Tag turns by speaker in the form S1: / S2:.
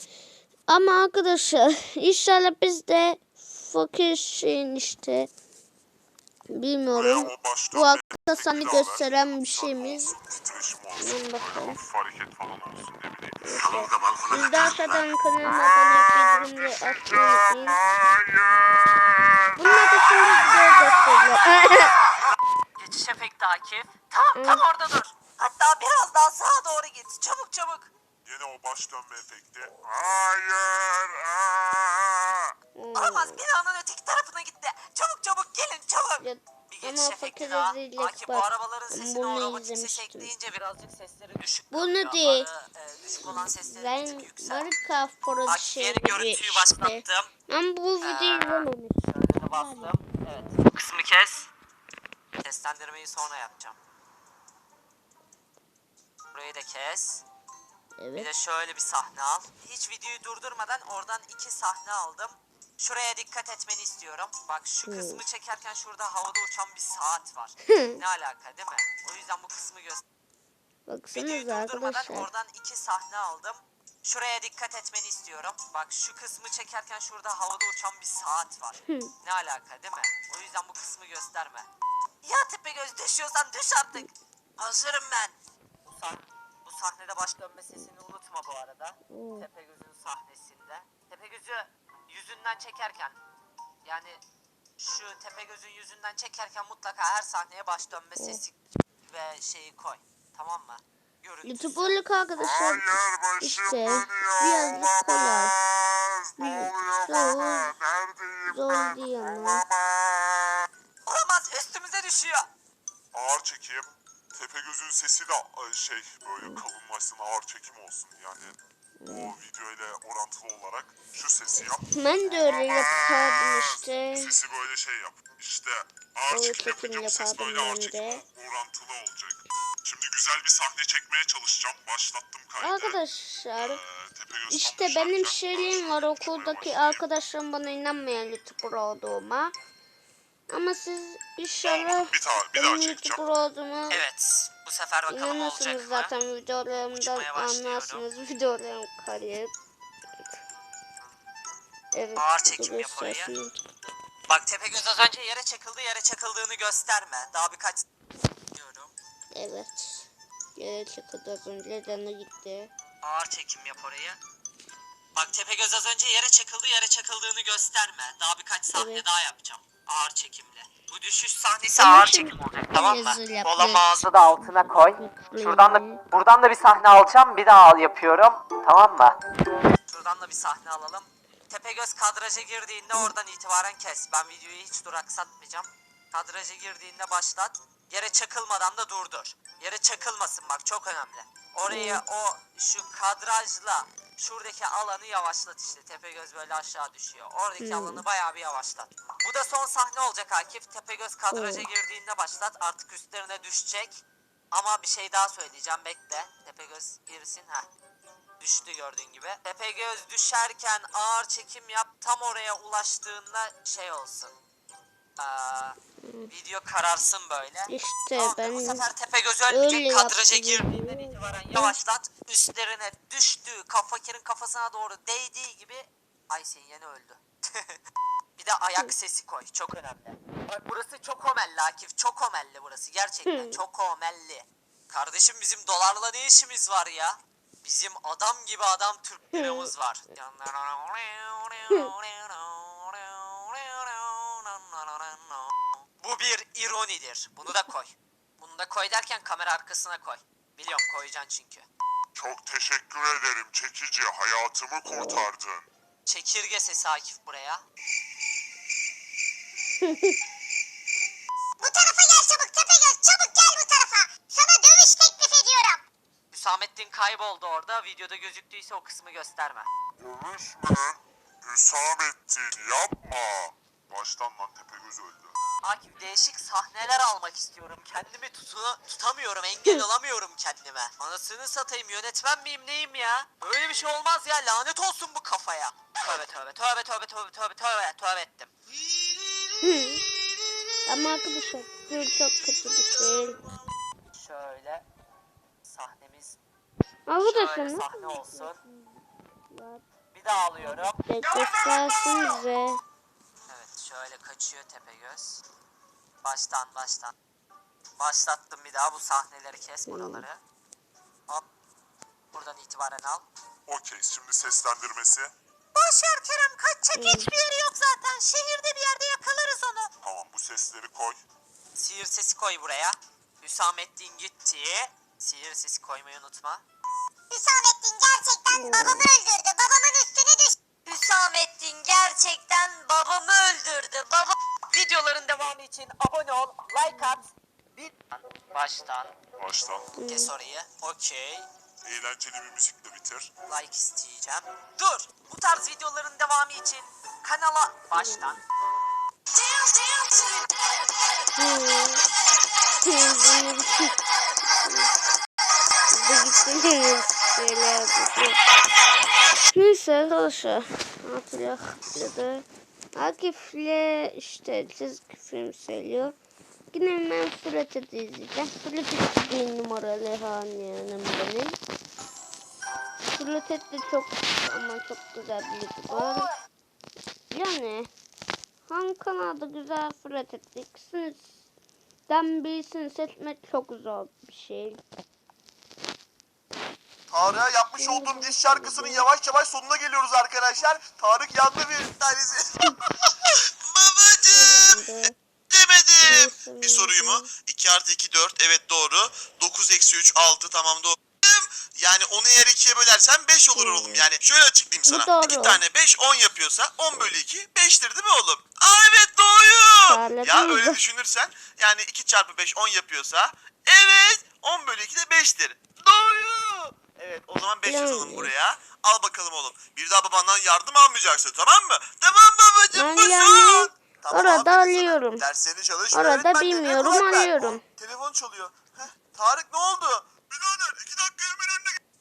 S1: Ama arkadaşlar inşallah biz de fakir şeyin işte bilmiyorum. Bu akılda sana gösteren bir şeyimiz. Hemen bakalım. Siz de aşağıdan kanalıma abone açmayı unutmayın. Bunun da şimdi video gösteriyor.
S2: Geçiş efekti Akif. Tam tam orada dur. Hatta biraz daha sağa doğru git. Çabuk çabuk.
S3: Yine o baş dönme efekti. Hayır. Aa!
S2: Olamaz binanın öteki tarafına gitti. Çabuk çabuk gelin çabuk.
S1: Ya,
S2: Bir
S1: ama
S2: geçiş efekti
S1: fakir
S2: daha.
S1: rezillik
S2: Akif bu
S1: bak.
S2: arabaların sesini
S1: Bunu
S2: o robotik ses
S1: izlemiştim.
S2: ekleyince birazcık sesleri düşük
S1: Bunu
S2: kalıyor.
S1: değil.
S2: Ara, e, düşük olan sesleri bir
S1: Ben
S2: tık yükselt.
S1: Marika Foro
S2: Akif
S1: şey
S2: yeni
S1: gibi
S2: görüntüyü
S1: işte.
S2: başlattım.
S1: Ben bu videoyu izlememiştim.
S2: Şöyle de bastım. Evet. Bu kısmı kes. Seslendirmeyi sonra yapacağım. Burayı da kes. Bir
S1: Evet.
S2: de şöyle bir sahne al. Hiç videoyu durdurmadan oradan iki sahne aldım. Şuraya dikkat etmeni istiyorum. Bak şu kısmı çekerken şurada havada uçan bir saat var. ne alaka değil mi? O yüzden bu kısmı göster. Videoyu
S1: Baksanıza
S2: durdurmadan
S1: arkadaşlar.
S2: oradan iki sahne aldım. Şuraya dikkat etmeni istiyorum. Bak şu kısmı çekerken şurada havada uçan bir saat var. ne alaka değil mi? O yüzden bu kısmı gösterme. Ya Tepegöz düşüyorsan düş artık. Hazırım ben. Bu, sah- bu sahnede baş dönme sesini unutma bu arada. Tepegöz'ün sahnesinde. Tepegöz'ü yüzünden çekerken yani şu Tepegöz'ün yüzünden çekerken mutlaka her sahneye baş dönme sesi ve şeyi koy. Tamam mı? Görüntüsü.
S1: YouTuber'lık arkadaşlar
S3: Hayır başım
S1: işte
S3: dönüyor.
S1: birazcık kolay.
S3: Olamaz. Ne oluyor
S1: zor-
S3: bana? Neredeyim
S1: zor
S3: ben?
S1: değil ama.
S3: Olamaz.
S2: Olamaz düşüyor.
S3: Ağır çekim. Tepegöz'ün sesi de e, şey böyle kalınlaşsın ağır çekim olsun yani. O video ile orantılı olarak şu sesi yap.
S1: Ben de öyle yapardım işte.
S3: Sesi böyle şey yap. İşte ağır
S1: Ağır
S3: çekim
S1: çekim
S3: bu ses
S1: yapardım
S3: böyle ağır
S1: ben
S3: çekim
S1: de.
S3: orantılı olacak. Şimdi güzel bir sahne çekmeye çalışacağım. Başlattım kaydı.
S1: Arkadaşlar
S3: Ee, Tepegöz
S1: işte benim
S3: düşerken
S1: şeyliğim var okuldaki arkadaşlarım bana inanmayan YouTuber olduğuma. Ama siz inşallah
S3: Bir daha, bir
S1: benim
S3: daha çekeceğim.
S1: YouTuber olduğumu
S2: Evet. Bu sefer bakalım olacak
S1: inanırsınız
S2: mı?
S1: zaten videolarımdan anlarsınız videolarım kayıp. Evet.
S2: Ağır çekim
S1: bu
S2: yap oraya.
S1: göstersin.
S2: Bak Tepegöz az önce yere çakıldı. Yere çakıldığını gösterme. Daha birkaç diyorum.
S1: Evet. Yere çıktı az önce canı gitti.
S2: Ağır çekim yap oraya. Bak Tepegöz az önce yere çakıldı. Yere çakıldığını gösterme. Daha birkaç sahne
S1: Evet.
S2: daha yapacağım. Ağır çekimle. Bu düşüş sahnesi ağır çekim olacak tamam mı?
S1: yap,
S2: Olamazı da altına koy. Şuradan da buradan da bir sahne alacağım. Bir daha al yapıyorum. Tamam mı? Şuradan da bir sahne alalım. Tepegöz kadraja girdiğinde oradan itibaren kes. Ben videoyu hiç duraksatmayacağım. Kadraja girdiğinde başlat. Yere çakılmadan da durdur. Yere çakılmasın bak çok önemli. Oraya o şu kadrajla şuradaki alanı yavaşlat işte. Tepegöz böyle aşağı düşüyor. Oradaki
S1: Hmm.
S2: alanı bayağı bir yavaşlat. Bu da son sahne olacak Akif. Tepegöz kadraja
S1: Hmm.
S2: girdiğinde başlat. Artık üstlerine düşecek. Ama bir şey daha söyleyeceğim bekle. Tepegöz girsin ha. Düştü gördüğün gibi. Tepegöz düşerken ağır çekim yap. Tam oraya ulaştığında şey olsun. Aa, video kararsın böyle.
S1: İşte
S2: Tamam,
S1: ben
S2: bu sefer Tepegöz
S1: öyle
S2: ölmeyecek. Kadraja girdiğinden itibaren yavaşlat. Üstlerine düştüğü, kafakirin kafasına doğru değdiği gibi Aysen yeni öldü. bir de ayak sesi koy. Çok önemli. Bak burası çok omelli Akif. Çok omelli burası. Gerçekten çok omelli. Kardeşim bizim dolarla ne işimiz var ya? Bizim adam gibi adam Türk liramız var. Bu bir ironidir. Bunu da koy. Bunu da koy derken kamera arkasına koy. Biliyorum koyacaksın çünkü.
S3: Çok teşekkür ederim çekici. Hayatımı kurtardın.
S2: Çekirge sesi Akif buraya.
S4: Bu tarafa gel çabuk Tepegöz çabuk gel bu tarafa. Sana dövüş teklif ediyorum.
S2: Hüsamettin kayboldu orada. Videoda gözüktüyse o kısmı gösterme.
S3: Dövüş mü? Hüsamettin yapma. Baştan lan Tepegöz öldü.
S2: Akif değişik sahneler almak istiyorum. Kendimi tutunu, tutamıyorum. Engel olamıyorum kendime. Anasını satayım yönetmen miyim neyim ya? Böyle bir şey olmaz ya. Lanet olsun bu kafaya. Tövbe tövbe tövbe tövbe tövbe tövbe tövbe tövbe ettim.
S1: Ama arkadaşlar küfür çok kötü bir şey.
S2: Şöyle sahnemiz şöyle
S1: sana.
S2: sahne olsun. Bir daha alıyorum.
S1: Göstersenize.
S2: Evet şöyle kaçıyor Tepegöz. Baştan baştan. Başlattım bir daha bu sahneleri kes buraları. Hop. Buradan itibaren al.
S3: Okey şimdi seslendirmesi.
S4: Boşver Kerem kaçacak hiçbir yeri yok zaten. Şehirde bir yerde yakalarız onu.
S3: Tamam bu sesleri koy.
S2: Sihir sesi koy buraya. Hüsamettin gitti. Sihir sesi koymayı unutma.
S4: Hüsamettin gerçekten babamı öldürdü.
S2: Hüsamettin gerçekten babamı öldürdü. Baba... Videoların devamı için abone ol, like at. Bir... Baştan.
S3: Baştan.
S2: Kes orayı. Okey.
S3: Eğlenceli bir müzikle bitir.
S2: Like isteyeceğim. Dur. Bu tarz videoların devamı için kanala baştan.
S1: Neyse arkadaşlar. Hatırladı. Akif'le işte çizgi film söylüyor. Yine ben Fırat'ı izleyeceğim. Fırat bir numaralı hanım benim. Fırat de çok ama çok güzel bir YouTuber. Yani hangi kanalda güzel Fırat ikisiniz den birisini seçmek çok zor bir şey.
S5: Tarık'a yapmış olduğum diş şarkısının yavaş yavaş sonuna geliyoruz arkadaşlar. Tarık yandı bir tanesi. Babacım demedim. Bir soruyu mu? 2 artı 2 4 evet doğru. 9 eksi 3 6 tamam doğru. Yani onu eğer ikiye bölersen 5 olur oğlum. Yani şöyle açıklayayım sana.
S1: doğru.
S5: 2 tane 5 10 yapıyorsa 10 bölü 2 5'tir değil mi oğlum? Aa evet doğru. Ya öyle düşünürsen yani 2 çarpı 5 10 yapıyorsa evet 10 bölü 2 de 5'tir. Doğru. Evet o zaman 5 yazalım buraya. Al bakalım oğlum. Bir daha babandan yardım almayacaksın tamam mı? Tamam babacığım busun.
S1: yani
S5: Tamam,
S1: orada
S5: aferin sana.
S1: alıyorum.
S5: Derslerini çalış.
S1: Orada
S5: öğretmenlerine
S1: bilmiyorum,
S5: kulak ver.
S1: alıyorum.
S5: Telefon çalıyor. Heh, Tarık ne oldu? Birader iki dakika hemen önüne gel.